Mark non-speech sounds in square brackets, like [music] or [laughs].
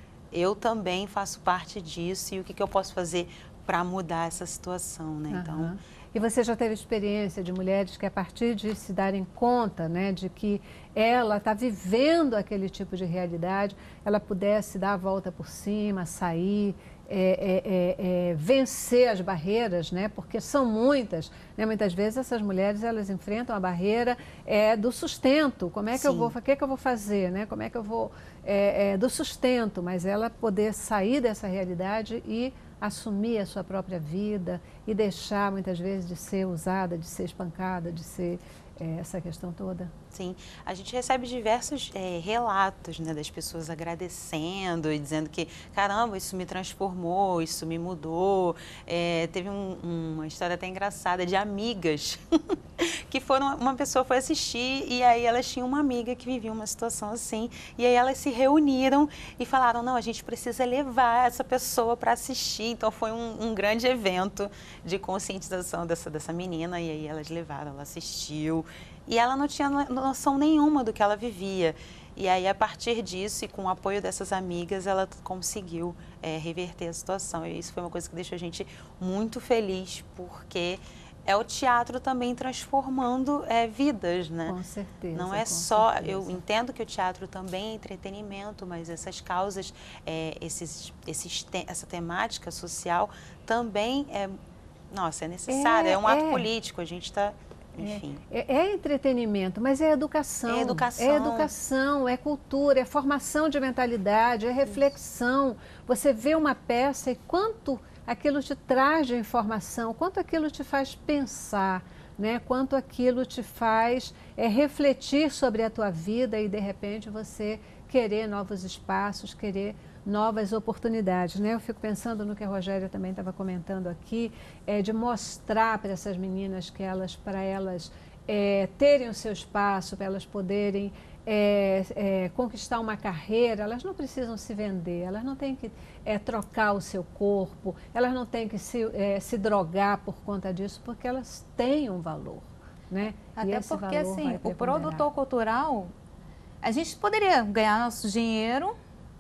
eu também faço parte disso e o que, que eu posso fazer para mudar essa situação, né? Uhum. Então, e você já teve experiência de mulheres que, a partir de se darem conta né, de que ela está vivendo aquele tipo de realidade, ela pudesse dar a volta por cima, sair é, é, é, é, vencer as barreiras, né? porque são muitas. Né? Muitas vezes essas mulheres elas enfrentam a barreira é, do sustento. Como é que Sim. eu vou, o que, é que eu vou fazer? Né? Como é que eu vou é, do sustento? Mas ela poder sair dessa realidade e assumir a sua própria vida e deixar muitas vezes de ser usada, de ser espancada, de ser essa questão toda. Sim, a gente recebe diversos é, relatos né, das pessoas agradecendo e dizendo que, caramba, isso me transformou, isso me mudou. É, teve um, uma história até engraçada de amigas [laughs] que foram, uma pessoa foi assistir e aí elas tinham uma amiga que vivia uma situação assim e aí elas se reuniram e falaram, não, a gente precisa levar essa pessoa para assistir. Então foi um, um, grande evento de conscientização dessa, dessa menina e aí elas levaram, ela assistiu e ela não tinha noção nenhuma do que ela vivia. E aí, a partir disso, e com o apoio dessas amigas, ela conseguiu é, reverter a situação. E isso foi uma coisa que deixou a gente muito feliz, porque é o teatro também transformando é, vidas, né? Com certeza. Não é só. Certeza. Eu entendo que o teatro também é entretenimento, mas essas causas, é, esses, esses essa temática social também é. Nossa, é necessária, é, é um ato é. político. A gente está enfim. É, é, entretenimento, mas é educação. É educação. É educação, é cultura, é formação de mentalidade, é reflexão. Isso. Você vê uma peça e quanto aquilo te traz de informação, quanto aquilo te faz pensar, né? quanto aquilo te faz é, refletir sobre a tua vida e de repente você querer novos espaços, querer novas oportunidades. Né? Eu fico pensando no que a Rogéria também estava comentando aqui, é, de mostrar para essas meninas que elas, para elas é, terem o seu espaço, para elas poderem é, é, conquistar uma carreira, elas não precisam se vender, elas não têm que é, trocar o seu corpo, elas não têm que se, é, se drogar por conta disso, porque elas têm um valor. Né? Até porque assim, o produtor cultural, a gente poderia ganhar nosso dinheiro